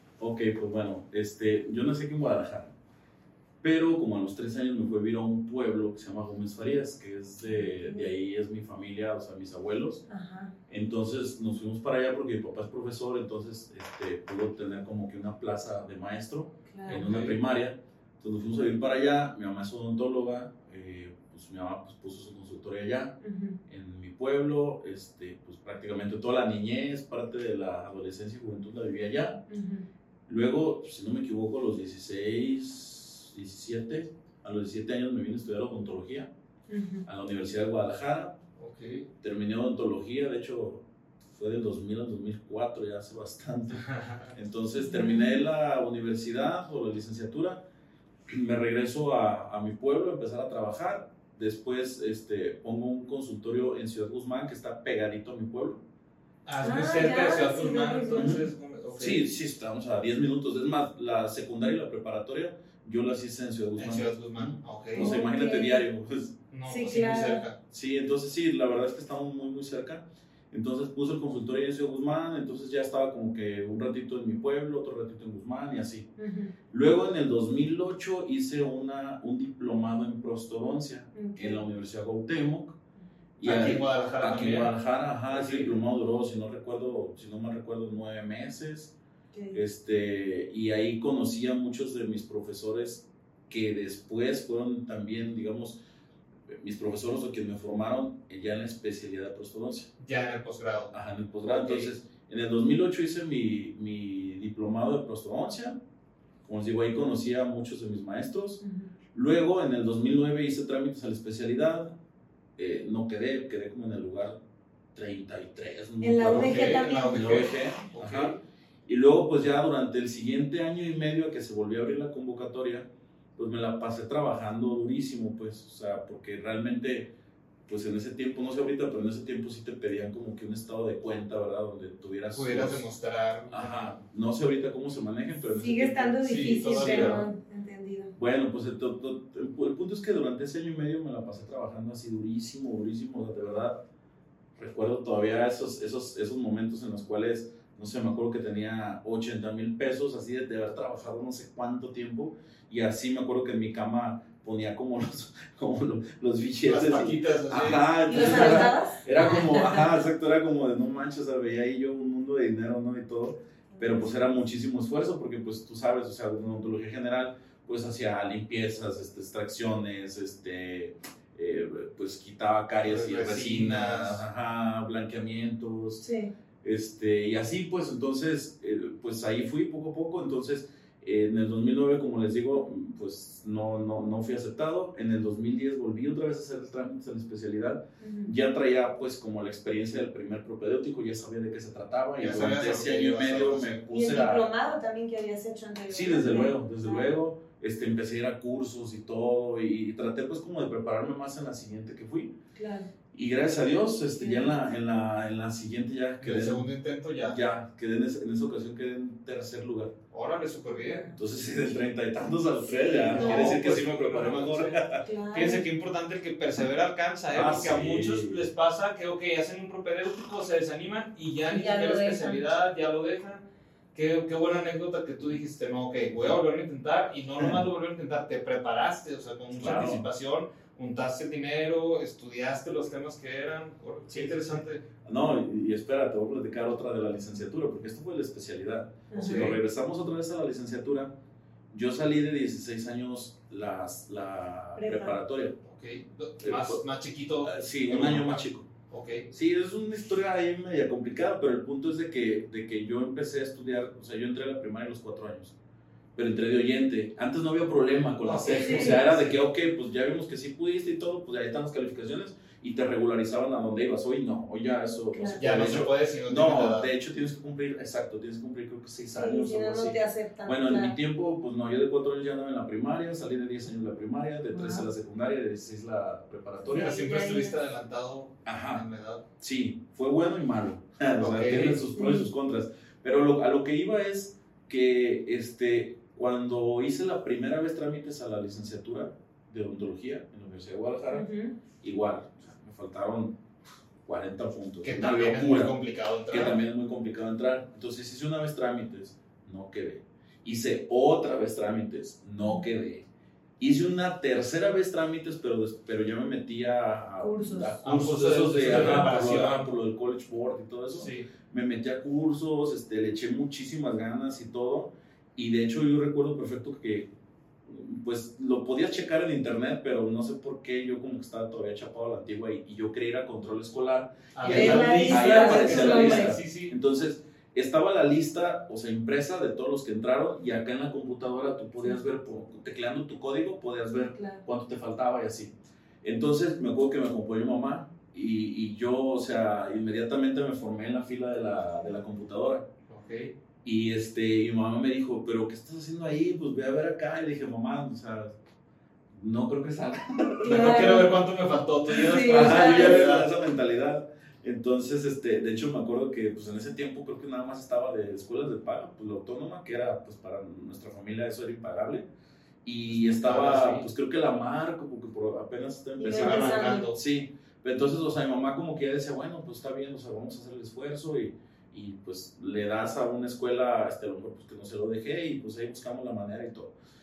Ok, pues bueno, este, yo nací aquí en Guadalajara, pero como a los tres años me fui a vivir a un pueblo que se llama Gómez Farías, que es de, de ahí es mi familia, o sea, mis abuelos. Ajá. Entonces nos fuimos para allá porque mi papá es profesor, entonces este, pudo tener como que una plaza de maestro Claro. en una primaria. Entonces nos fuimos a vivir para allá, mi mamá es odontóloga, eh, pues mi mamá pues, puso su consultorio allá. Ujú. en mi pueblo, este, pues prácticamente toda la niñez, parte de la adolescencia y juventud la vivía allá. Ujú. Luego, si no me equivoco, a los 16, 17, a los 17 años me vine a estudiar odontología a la Universidad de Guadalajara. Ok. Terminé odontología, de hecho fue del 2000 al 2004, ya hace bastante. Entonces terminé la universidad o la licenciatura, me regreso a, a mi pueblo a empezar a trabajar. Después este, pongo un consultorio en Ciudad Guzmán que está pegadito a mi pueblo. Ah, es muy Ah, cerca de Ciudad sí, Guzmán, entonces... Sí, sí, estamos a 10 minutos. Es más, la secundaria y la preparatoria yo las hice en Ciudad En Guzmán. Ciudad Guzmán, ok. O sea, imagínate Ok. diario. pues. No, Sí, pues sí, muy claro. cerca. Sí, entonces sí, la verdad es que estamos muy, muy cerca. Entonces puse el consultorio en Ciudad Guzmán, entonces ya estaba como que un ratito en mi pueblo, otro ratito en Guzmán y así. Ujú. Luego en el 2008 hice una, un diplomado en prostodoncia Ok. en la Universidad Cuauhtémoc. Aquí en Guadalajara Aquí en. Guadalajara, ajá, ese Ok. diplomado duró, si no recuerdo, si no me recuerdo, nueve meses. Ok. Este, y ahí conocí a muchos de mis profesores que después fueron también, digamos, mis profesores o quienes me formaron ya en la especialidad de prostodoncia, Ya en el posgrado. ajá, en el posgrado. Ok. Entonces, en el 2008 hice mi, mi diplomado de prostodoncia. Como les digo, ahí conocí a muchos de mis maestros. Ujú. Luego, en el 2009 hice trámites a la especialidad. Eh, no quedé, quedé como en el lugar 33. no me En la. UDG en también. En la UDG. Ajá. Y luego, pues ya durante el siguiente año y medio que se volvió a abrir la convocatoria, pues me la pasé trabajando durísimo, pues, o sea, porque realmente, pues en ese tiempo, no sé ahorita, pero en ese tiempo sí te pedían como que un estado de cuenta, ¿verdad? Donde tuvieras... Pudieras los- demostrar. Ajá, no sé ahorita cómo se manejen, pero... en Sigue tiempo- estando sí, difícil, todavía. pero. Bueno, pues el, el el punto es que durante ese año y medio me la pasé trabajando así durísimo, durísimo, o sea, de verdad, recuerdo todavía esos, esos, esos momentos en los cuales, no sé, me acuerdo que tenía 80 mil pesos así de, de haber trabajado no sé cuánto tiempo, y así me acuerdo que en mi cama ponía como los, como los, los billetes. Las paquitas así. Ajá, ¿Y los era, era como, ajá, exacto, era como de no manches, o sea, veía ahí yo un mundo de dinero, ¿no? Y todo pero pues era muchísimo esfuerzo porque pues tú sabes, o sea, en odontología general pues hacía limpiezas, este, extracciones, este, eh, pues quitaba caries y Resinas. resinas, ajá, blanqueamientos, Sí. este, y así pues entonces, eh, pues ahí fui poco a poco, entonces eh, en el 2009 como les digo, pues no, no, no fui aceptado, en el 2010 volví otra vez a hacer el trámite en la especialidad, Ujú. ya traía pues como la experiencia del primer propedéutico, ya sabía de qué se trataba y Ya durante sabías ese año y medio me Y el puse a... diplomado también que habías hecho anteriormente. Sí, desde luego, desde Ah. luego. Este, empecé a ir a cursos y todo y, traté pues como de prepararme más en la siguiente que fui. Claro. Y gracias a Dios, este, ya en la, en, la, en la siguiente ya Que el quedé, segundo intento ya. ya, quedé en, esa, en esa ocasión quedé en tercer lugar. Órale, súper bien. Entonces sí, del treinta y tantos al tres ya, No, quiere decir que pues, sí me preparé mejor. Claro. Fíjense qué importante el que persevera alcanza, ¿eh? Ah, porque a sí. muchos les pasa que, ok, hacen un propedéutico, se desaniman y ya Y ni ya siquiera especialidad, ya lo dejan. Qué, qué buena anécdota que tú dijiste, no, ok, voy a volver a intentar y no nomás lo volver a intentar, te preparaste, o sea, con mucha Claro. anticipación, juntaste dinero, estudiaste los temas que eran. Qué interesante. No, y, y espera, te voy a platicar otra de la licenciatura, porque esto fue la especialidad. Ajá. Si nos regresamos otra vez a la licenciatura, yo salí de 16 años las, la Prepa. preparatoria. Ok, más, más chiquito. Ah, Sí, un año más chico. Ok. Sí, es una historia ahí media complicada, pero el punto es de que, de que yo empecé a estudiar, o sea, yo entré a la primaria a los cuatro años, pero entré de oyente. Antes no había problema con la Ok. sexta, o sea, era de que, ok, pues ya vimos que sí pudiste y todo, pues ahí están las calificaciones y te regularizaban a donde ibas. Hoy no, hoy ya eso no se Claro. Ya no De se hecho, puede si no, No, edad. de hecho tienes que cumplir, exacto, tienes que cumplir creo que seis Sí, años si o no, algo no así. te aceptan. Bueno, en claro. mi tiempo, pues no, yo de cuatro años ya andaba en la primaria, salí de 10 años de la primaria, de 13 Ajá. la secundaria, de 16 la preparatoria. Pero siempre estuviste adelantado Ajá. en la edad. Sí, fue bueno y malo. O sea, Ok. tiene sus pros y sus contras. Pero lo- a lo que iba es que este, cuando hice la primera vez trámites a la licenciatura de odontología en la Universidad de Guadalajara, Ujú. igual, o sea, me faltaron 40 puntos. Que una también es muy locura, complicado entrar. que también es muy complicado entrar. Entonces hice una vez trámites, no quedé. Hice otra vez trámites, no quedé. Hice una tercera vez trámites, pero, pero ya me metí a, a- Cursos. a Ah, cursos cursos de- esos de, de preparación. por lo del College Board y todo eso. Sí. Me metí a cursos, este, le eché muchísimas ganas y todo. Y de hecho yo recuerdo perfecto que pues lo podías checar en internet, pero no sé por qué yo como que estaba todavía chapado a la antigua y, y yo quería ir a control escolar. A Y ahí la ahí lista, aparecía la lista. Sí, sí. Entonces, estaba la lista, o sea, impresa de todos los que entraron y acá en la computadora tú podías ver, por, tecleando tu código, podías ver Claro. cuánto te faltaba y así. Entonces, me acuerdo que me acompañó mamá y, y yo, o sea, inmediatamente me formé en la fila de la, de la computadora. Ok. Y este, mi mamá me dijo, ¿pero qué estás haciendo ahí? Pues ve a ver acá. Y le dije, mamá, o sea, no creo que salga. Claro. quiero ver cuánto me faltó. Tú ya Sí, Ajá, yo ya esa mentalidad. Entonces, este, de hecho, me acuerdo que pues, en ese tiempo creo que nada más estaba de escuelas de paga, pues la autónoma, que era, pues para nuestra familia eso era impagable. Y estaba, Ah, sí. pues creo que la mar, como que por, apenas empezando. marcando. Sí, entonces, o sea, mi mamá como que ya decía, bueno, pues está bien, o sea, vamos a hacer el esfuerzo y, y pues le das a una escuela, este, a lo mejor pues que no se lo dejé y pues ahí buscamos la manera y todo.